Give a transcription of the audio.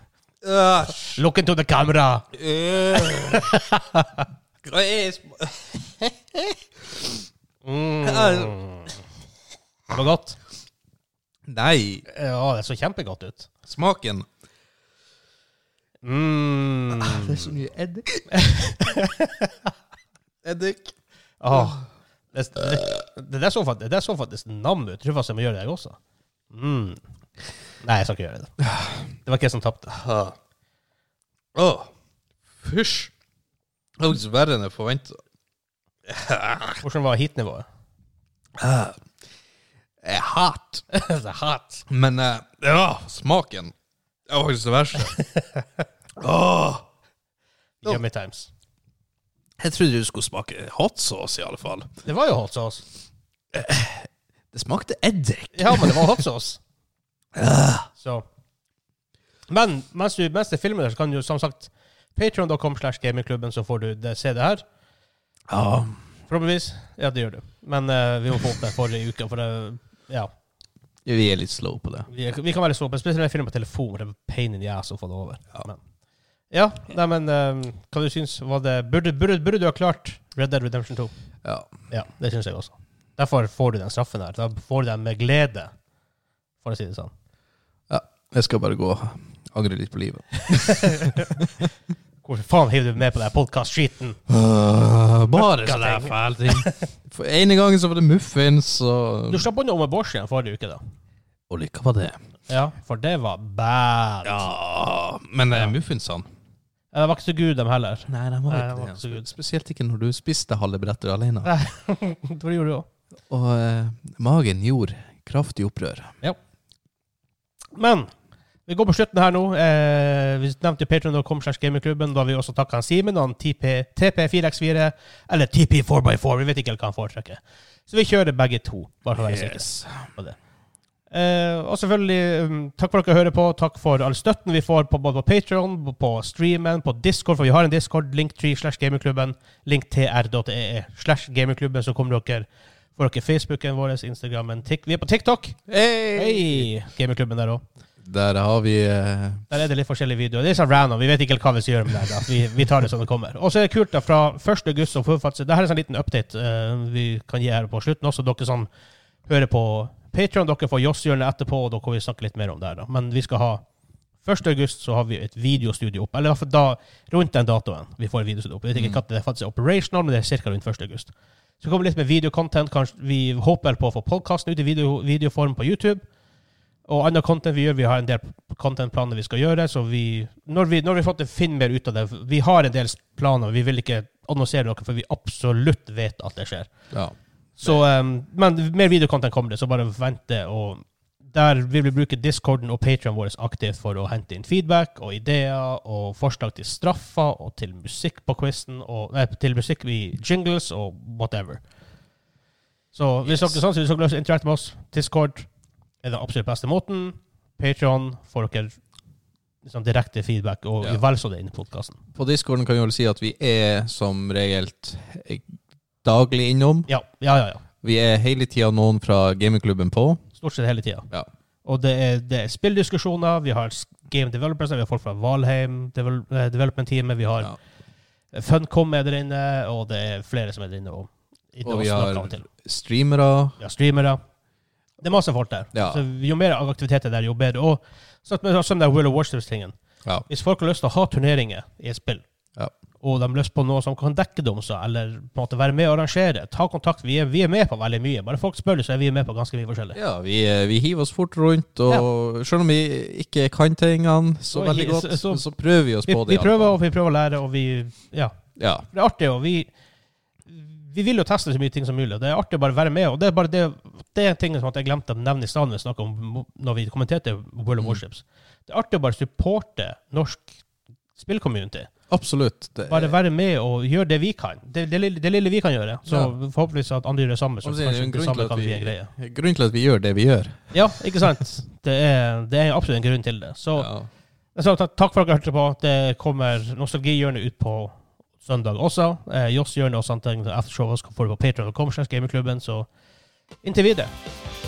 Look into the camera! Uh, er Mm. Det var godt. Nei, Ja, det så kjempegodt ut. smaken. Mm. Det er så mye eddik. eddik. Åh. Det, det, det, der så faktisk, det der så faktisk nam ut. Tror faktisk jeg må gjøre det, jeg også. Mm. Nei, jeg skal ikke gjøre det. Det var ikke jeg som tapte. Åh, fysj. Det var faktisk verre enn jeg forventa. Hvordan var heat-nivået? Jeg hat. det er hot. Men eh, ja, smaken Det var faktisk det verste. Åh. Yummy times. Jeg trodde du skulle smake hot sauce, i alle fall. Det var jo hot sauce. Det smakte eddik. Ja, men det var hot sauce. Så. Men mens du, mens det filmer, så kan du som sagt Patreon.com slash gamingklubben, så får du det, se det her. Ja. Forhåpentligvis. Ja, det gjør du. Men eh, vi må få opp det forrige uke, for det Ja. Vi er litt slow på det. Vi, vi kan være slow på, spesielt når jeg filmer på telefon, det er pain in the ass å få det over. Ja. Men, ja, nei, men eh, hva du syns var det burde, burde, burde du ha klart Red Dead Redemption 2? Ja. Ja, det syns jeg også. Derfor får du den straffen her. Da får du den med glede, for å si det sånn. Jeg skal bare gå og angre litt på livet. Hvorfor faen hiver du med på den podkast-skiten? bare Fucka sånne ting. fæle ting. For ene gangen så var det muffins, og Du slapp unna med Bosch igjen forrige uke, da. Og lykke var det. Ja, for det var bad. Ja, men det Ja. er muffinsene Ja, Det var ikke så gode, dem heller. Nei, de var Nei, de var ikke så gode. Spesielt ikke når du spiste halve brettet alene. Nei, det gjorde du òg. Og eh, magen gjorde kraftig opprør. Men vi går på slutten her nå. Eh, vi nevnte patreon.com slash gamingklubben. Da har vi også takka Simen og han TP, TP4x4, eller TP4x4. Vi vet ikke helt hva han foretrekker. Så vi kjører begge to, bare for å være sikre på det. Eh, og selvfølgelig, um, takk for at dere hører på. Takk for all støtten vi får på både på Patreon, på streamen, på Discord, for vi har en Discord. Linktree slash gamingklubben. Linktr.ee slash gamingklubben. Så kommer dere får dere Facebooken vår, Instagrammen, Tik Vi er på TikTok. Hei! hey! Gamerklubben der òg. Der har vi uh... Der er det litt forskjellige videoer. Det er sånn random. Vi vet ikke helt hva vi skal gjøre med det. Da. Vi, vi tar det som det kommer. Og så er det kult da, fra 1. august og forfatter Dette er en sånn liten update uh, vi kan gi her på slutten også. Dere som hører på Patreon, dere får Joss-hjørnet etterpå, og da kan vi snakke litt mer om det her. da. Men vi skal ha 1. august så har vi et videostudio opp. Eller i hvert fall da, rundt den datoen vi får videostudio opp. Jeg vet ikke Mm. det faktisk er operational, men det er ca. rundt 1. august. Så kommer litt med videocontent. Vi håper på å få podkasten ut i video, videoform på YouTube. Og annet content vi gjør, vi har en del contentplaner vi skal gjøre. Så vi, når vi, når vi får til finne mer ut av det Vi har en del planer, vi vil ikke annonsere noe for vi absolutt vet at det skjer. Ja. Så, um, men mer videocontent kommer det, så bare vente. og Der vil vi bruke discorden og Patreon vår aktivt for å hente inn feedback og ideer og forslag til straffer og til musikk på quizen, og nei, til musikk i jingles og whatever. Så hvis Yes. dere til å interagere med oss, Discord er den absolutt beste måten. Patreon får dere liksom direkte feedback, og Ja. vel så det inn i podkasten. På discorden kan vi vel si at vi er som regelt daglig innom. Ja, ja, ja, ja. Vi er hele tida noen fra gamingklubben på. Stort sett hele tida. Ja. Og det er, det er spilldiskusjoner, vi har game developers, vi har folk fra Valheim devel, eh, development teamet, vi har Ja. Funcom er der inne, og det er flere som er der inne. Og, inne Og vi har streamere. Ja, streamere. Det er masse folk der. Ja. Så jo mer aktivitet er der, jo bedre. Og så at- som den World of Warships-tingen. Ja. Hvis folk har lyst til å ha turneringer i et spill. Og de har lyst på noe som kan dekke dem, så, eller på en måte være med og arrangere, ta kontakt. Vi er, vi er med på veldig mye. Bare folk spør, så er vi med på ganske mye forskjellig. Ja, vi, eh, vi hiver oss fort rundt, og selv om vi ikke kan tingene så så veldig godt, så- så- prøver vi oss Vi, på det. vi prøver, og vi prøver å lære, og vi Ja. Ja. Det er artig, og vi vi vil jo teste så mye ting som mulig. og Det er artig å bare være med. og Det er bare det, det er ting som jeg glemte å nevne i stedet når vi snakket om når vi kommenterte World of Mm. Warships. Det er artig å bare supporte norsk spillcommunity. Absolutt. Det, Bare være med og gjøre det vi kan. Det, det, lille, det lille vi kan gjøre. Så Ja. forhåpentligvis at andre gjør det samme. Så det er En grunn samme kan vi- bli en greie. grunn til at vi gjør det vi gjør. Ja, ikke sant? Det er, det er absolutt en grunn til det. Så Ja. Så takk for at dere hørte på. Det kommer nostalgihjørnet ut på søndag også. Eh, Joss-hjørnet og sånne ting. Aftershowet får du på patreon.com slags gamingklubben. Så inntil videre.